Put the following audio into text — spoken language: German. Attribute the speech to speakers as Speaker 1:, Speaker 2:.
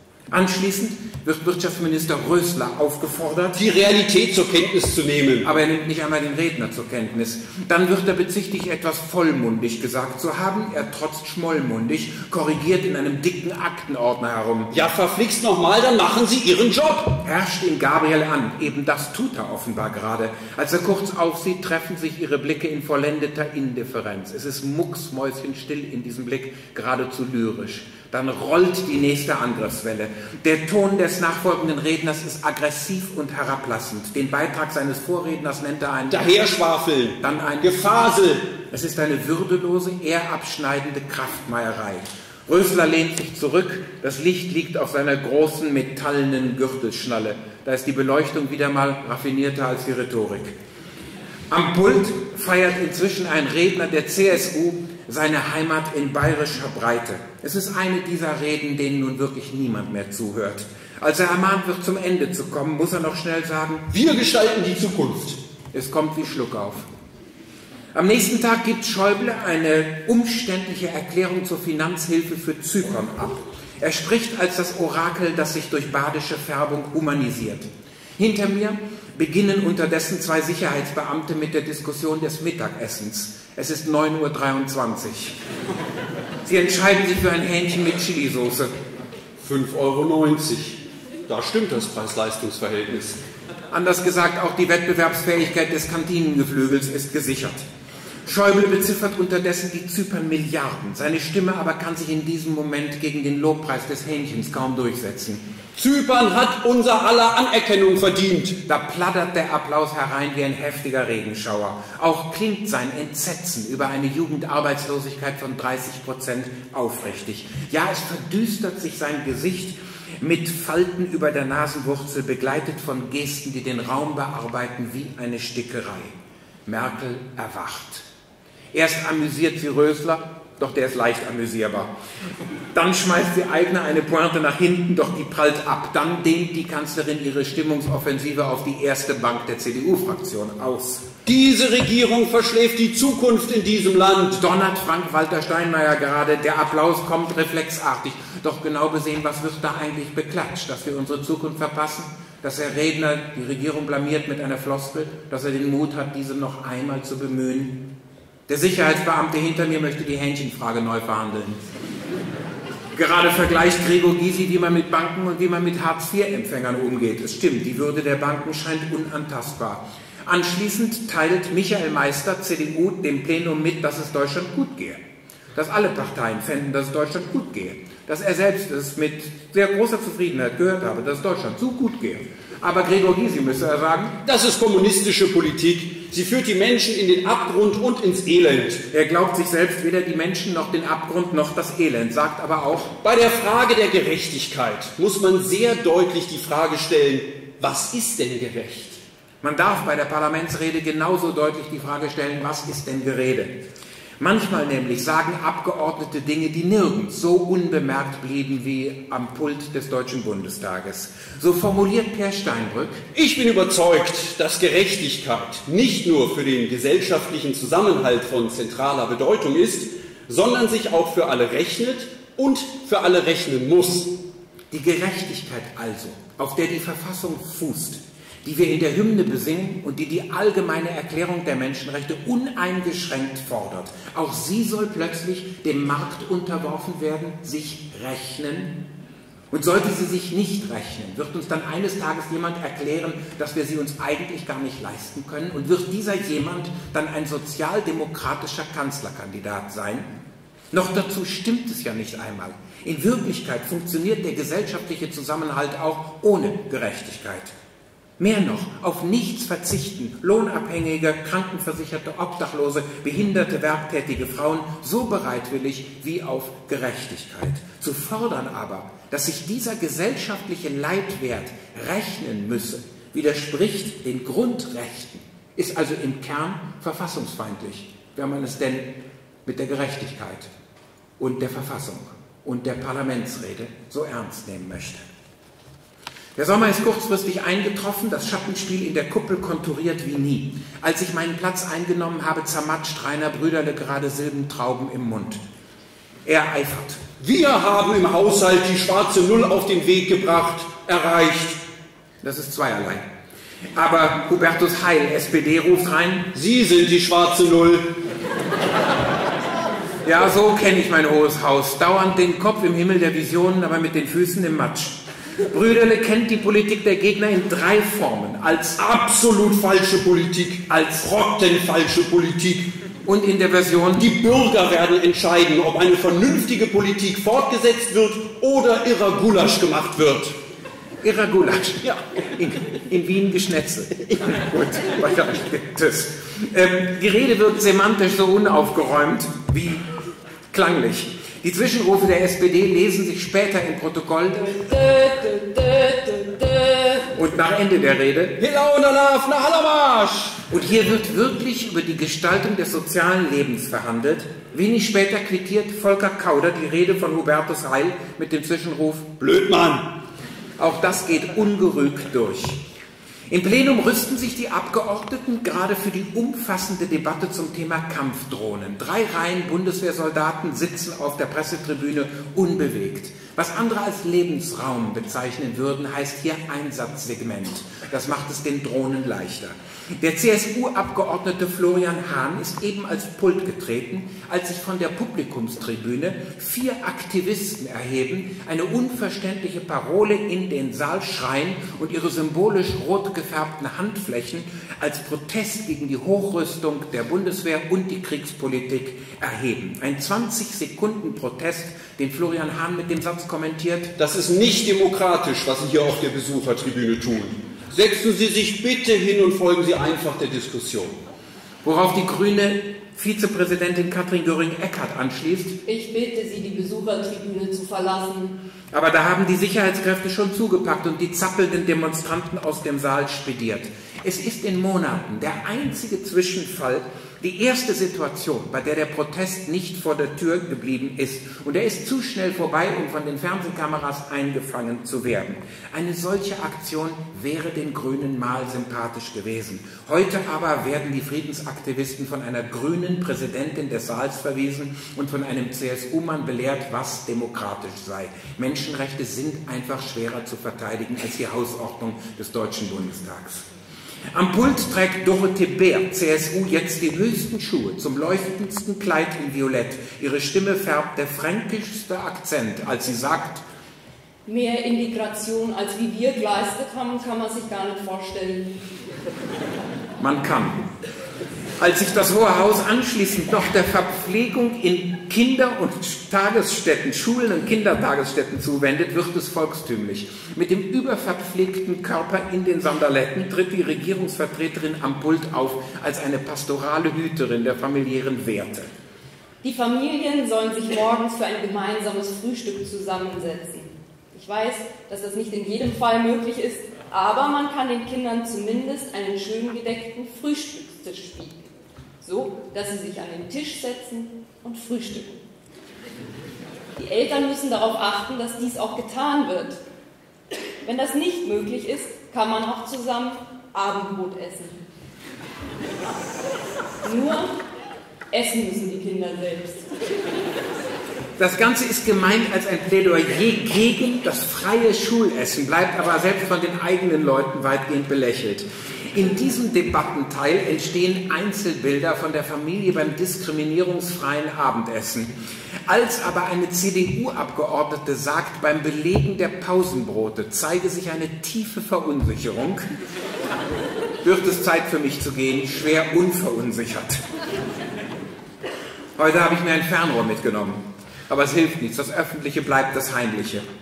Speaker 1: Anschließend wird Wirtschaftsminister Rösler aufgefordert,
Speaker 2: Die Realität zur Kenntnis zu nehmen.
Speaker 1: aber er nimmt nicht einmal den Redner zur Kenntnis. Dann wird er bezichtigt, etwas vollmundig gesagt zu haben. Er trotzt schmollmundig, korrigiert in einem dicken Aktenordner herum.
Speaker 2: Ja, verflixt nochmal, dann machen Sie Ihren Job.
Speaker 1: Herrscht ihn Gabriel an. Eben das tut er offenbar gerade. Als er kurz aufsieht, treffen sich ihre Blicke in vollendeter Indifferenz. Es ist mucksmäuschenstill in diesem Blick, geradezu lyrisch. Dann rollt die nächste Angriffswelle. Der Ton des nachfolgenden Redners ist aggressiv und herablassend. Den Beitrag seines Vorredners nennt er ein
Speaker 2: Daherschwafeln.
Speaker 1: Dann ein
Speaker 2: Gefasel.
Speaker 1: Es ist eine würdelose, ehrabschneidende Kraftmeierei. Rösler lehnt sich zurück, das Licht liegt auf seiner großen metallenen Gürtelschnalle. Da ist die Beleuchtung wieder mal raffinierter als die Rhetorik. Am Pult feiert inzwischen ein Redner der CSU seine Heimat in bayerischer Breite. Es ist eine dieser Reden, denen nun wirklich niemand mehr zuhört. Als er ermahnt wird, zum Ende zu kommen, muss er noch schnell sagen,
Speaker 2: wir gestalten die Zukunft.
Speaker 1: Es kommt wie Schluck auf. Am nächsten Tag gibt Schäuble eine umständliche Erklärung zur Finanzhilfe für Zypern ab. Er spricht als das Orakel, das sich durch badische Färbung humanisiert. Hinter mir beginnen unterdessen zwei Sicherheitsbeamte mit der Diskussion des Mittagessens. Es ist 9.23 Uhr. Sie entscheiden sich für ein Hähnchen mit Chilisauce.
Speaker 2: 5,90 Euro. Da stimmt das Preis-Leistungs-Verhältnis.
Speaker 1: Anders gesagt, auch die Wettbewerbsfähigkeit des Kantinengeflügels ist gesichert. Schäuble beziffert unterdessen die Zypern Milliarden. Seine Stimme aber kann sich in diesem Moment gegen den Lobpreis des Hähnchens kaum durchsetzen.
Speaker 2: Zypern hat unser aller Anerkennung verdient.
Speaker 1: Da plattert der Applaus herein wie ein heftiger Regenschauer. Auch klingt sein Entsetzen über eine Jugendarbeitslosigkeit von 30 Prozent aufrichtig. Ja, es verdüstert sich sein Gesicht mit Falten über der Nasenwurzel, begleitet von Gesten, die den Raum bearbeiten wie eine Stickerei. Merkel erwacht. Erst amüsiert sie Rösler, doch der ist leicht amüsierbar. Dann schmeißt sie Eigner eine Pointe nach hinten, doch die prallt ab. Dann dehnt die Kanzlerin ihre Stimmungsoffensive auf die erste Bank der CDU-Fraktion aus.
Speaker 2: Diese Regierung verschläft die Zukunft in diesem Land.
Speaker 1: Donnert Frank-Walter Steinmeier gerade. Der Applaus kommt reflexartig. Doch genau besehen, was wird da eigentlich beklatscht? Dass wir unsere Zukunft verpassen? Dass der Redner die Regierung blamiert mit einer Floskel? Dass er den Mut hat, diese noch einmal zu bemühen? Der Sicherheitsbeamte hinter mir möchte die Hähnchenfrage neu verhandeln. Gerade vergleicht Gregor Gysi, wie man mit Banken und wie man mit Hartz-IV-Empfängern umgeht. Es stimmt, die Würde der Banken scheint unantastbar. Anschließend teilt Michael Meister, CDU, dem Plenum mit, dass es Deutschland gut gehe. Dass alle Parteien fänden, dass es Deutschland gut gehe. Dass er selbst es mit sehr großer Zufriedenheit gehört habe, dass Deutschland so gut gehe. Aber Gregor Gysi müsste er sagen,
Speaker 2: das ist kommunistische Politik. Sie führt die Menschen in den Abgrund und ins Elend.
Speaker 1: Er glaubt sich selbst weder die Menschen noch den Abgrund noch das Elend, sagt aber auch,
Speaker 2: bei der Frage der Gerechtigkeit muss man sehr deutlich die Frage stellen, was ist denn gerecht?
Speaker 1: Man darf bei der Parlamentsrede genauso deutlich die Frage stellen, was ist denn Gerede? Manchmal nämlich sagen Abgeordnete Dinge, die nirgends so unbemerkt blieben wie am Pult des Deutschen Bundestages. So formuliert Per Steinbrück,
Speaker 2: ich bin überzeugt, dass Gerechtigkeit nicht nur für den gesellschaftlichen Zusammenhalt von zentraler Bedeutung ist, sondern sich auch für alle rechnet und für alle rechnen muss.
Speaker 1: Die Gerechtigkeit also, auf der die Verfassung fußt, die wir in der Hymne besingen und die die allgemeine Erklärung der Menschenrechte uneingeschränkt fordert. Auch sie soll plötzlich dem Markt unterworfen werden, sich rechnen. Und sollte sie sich nicht rechnen, wird uns dann eines Tages jemand erklären, dass wir sie uns eigentlich gar nicht leisten können und wird dieser jemand dann ein sozialdemokratischer Kanzlerkandidat sein? Noch dazu stimmt es ja nicht einmal. In Wirklichkeit funktioniert der gesellschaftliche Zusammenhalt auch ohne Gerechtigkeit. Mehr noch, auf nichts verzichten Lohnabhängige, Krankenversicherte, Obdachlose, behinderte, werktätige Frauen so bereitwillig wie auf Gerechtigkeit. Zu fordern aber, dass sich dieser gesellschaftliche Leitwert rechnen müsse, widerspricht den Grundrechten, ist also im Kern verfassungsfeindlich, wenn man es denn mit der Gerechtigkeit und der Verfassung und der Parlamentsrede so ernst nehmen möchte. Der Sommer ist kurzfristig eingetroffen, das Schattenspiel in der Kuppel konturiert wie nie. Als ich meinen Platz eingenommen habe, zermatscht Rainer Brüderle gerade Silbentrauben im Mund. Er eifert.
Speaker 2: Wir haben im Haushalt die schwarze Null auf den Weg gebracht, erreicht.
Speaker 1: Das ist zweierlei. Aber Hubertus Heil, SPD, ruft rein.
Speaker 2: Sie sind die schwarze Null.
Speaker 1: Ja, so kenne ich mein hohes Haus. Dauernd den Kopf im Himmel der Visionen, aber mit den Füßen im Matsch. Brüderle kennt die Politik der Gegner in drei Formen. Als
Speaker 2: absolut falsche Politik,
Speaker 1: als
Speaker 2: rottenfalsche Politik
Speaker 1: und in der Version
Speaker 2: Die Bürger werden entscheiden, ob eine vernünftige Politik fortgesetzt wird oder irrer Gulasch gemacht wird.
Speaker 1: Irrer Gulasch? Ja. In, in Wien Geschnetzel. Gut, geht's. Ähm, die Rede wird semantisch so unaufgeräumt wie klanglich. Die Zwischenrufe der SPD lesen sich später im Protokoll und nach Ende der Rede und hier wird wirklich über die Gestaltung des sozialen Lebens verhandelt. Wenig später quittiert Volker Kauder die Rede von Hubertus Heil mit dem Zwischenruf
Speaker 2: Blödmann.
Speaker 1: Auch das geht ungerügt durch. Im Plenum rüsten sich die Abgeordneten gerade für die umfassende Debatte zum Thema Kampfdrohnen. Drei Reihen Bundeswehrsoldaten sitzen auf der Pressetribüne unbewegt. Was andere als Lebensraum bezeichnen würden, heißt hier Einsatzsegment. Das macht es den Drohnen leichter. Der CSU-Abgeordnete Florian Hahn ist eben als Pult getreten, als sich von der Publikumstribüne vier Aktivisten erheben, eine unverständliche Parole in den Saal schreien und ihre symbolisch rot gefärbten Handflächen als Protest gegen die Hochrüstung der Bundeswehr und die Kriegspolitik erheben. Ein 20 Sekunden Protest, den Florian Hahn mit dem Satz kommentiert.
Speaker 2: Das ist nicht demokratisch, was Sie hier auf der Besuchertribüne tun. Setzen Sie sich bitte hin und folgen Sie einfach der Diskussion.
Speaker 1: Worauf die grüne Vizepräsidentin Katrin Göring-Eckardt anschließt.
Speaker 3: Ich bitte Sie, die Besuchertribüne zu verlassen.
Speaker 1: Aber da haben die Sicherheitskräfte schon zugepackt und die zappelnden Demonstranten aus dem Saal spediert. Es ist in Monaten der einzige Zwischenfall, die erste Situation, bei der der Protest nicht vor der Tür geblieben ist. Und er ist zu schnell vorbei, um von den Fernsehkameras eingefangen zu werden. Eine solche Aktion wäre den Grünen mal sympathisch gewesen. Heute aber werden die Friedensaktivisten von einer grünen Präsidentin des Saals verwiesen und von einem CSU-Mann belehrt, was demokratisch sei. Menschenrechte sind einfach schwerer zu verteidigen als die Hausordnung des Deutschen Bundestags. Am Pult trägt Dorothee Bär, CSU, jetzt die höchsten Schuhe zum leuchtendsten Kleid in Violett. Ihre Stimme färbt der fränkischste Akzent, als sie sagt,
Speaker 3: Mehr Integration, als wie wir geleistet haben, kann man sich gar nicht vorstellen.
Speaker 1: Man kann. Als sich das Hohe Haus anschließend noch der Verpflegung in Kinder- und Tagesstätten, Schulen und Kindertagesstätten zuwendet, wird es volkstümlich. Mit dem überverpflegten Körper in den Sandaletten tritt die Regierungsvertreterin am Pult auf als eine pastorale Hüterin der familiären Werte.
Speaker 3: Die Familien sollen sich morgens für ein gemeinsames Frühstück zusammensetzen. Ich weiß, dass das nicht in jedem Fall möglich ist, aber man kann den Kindern zumindest einen schön gedeckten Frühstückstisch bieten so dass sie sich an den Tisch setzen und frühstücken. Die Eltern müssen darauf achten, dass dies auch getan wird. Wenn das nicht möglich ist, kann man auch zusammen Abendbrot essen. Nur essen müssen die Kinder selbst.
Speaker 1: Das Ganze ist gemeint als ein Plädoyer gegen das freie Schulessen, bleibt aber selbst von den eigenen Leuten weitgehend belächelt. In diesem Debattenteil entstehen Einzelbilder von der Familie beim diskriminierungsfreien Abendessen. Als aber eine CDU-Abgeordnete sagt, beim Belegen der Pausenbrote zeige sich eine tiefe Verunsicherung, wird es Zeit für mich zu gehen, schwer unverunsichert. Heute habe ich mir ein Fernrohr mitgenommen, aber es hilft nichts, das Öffentliche bleibt das Heimliche.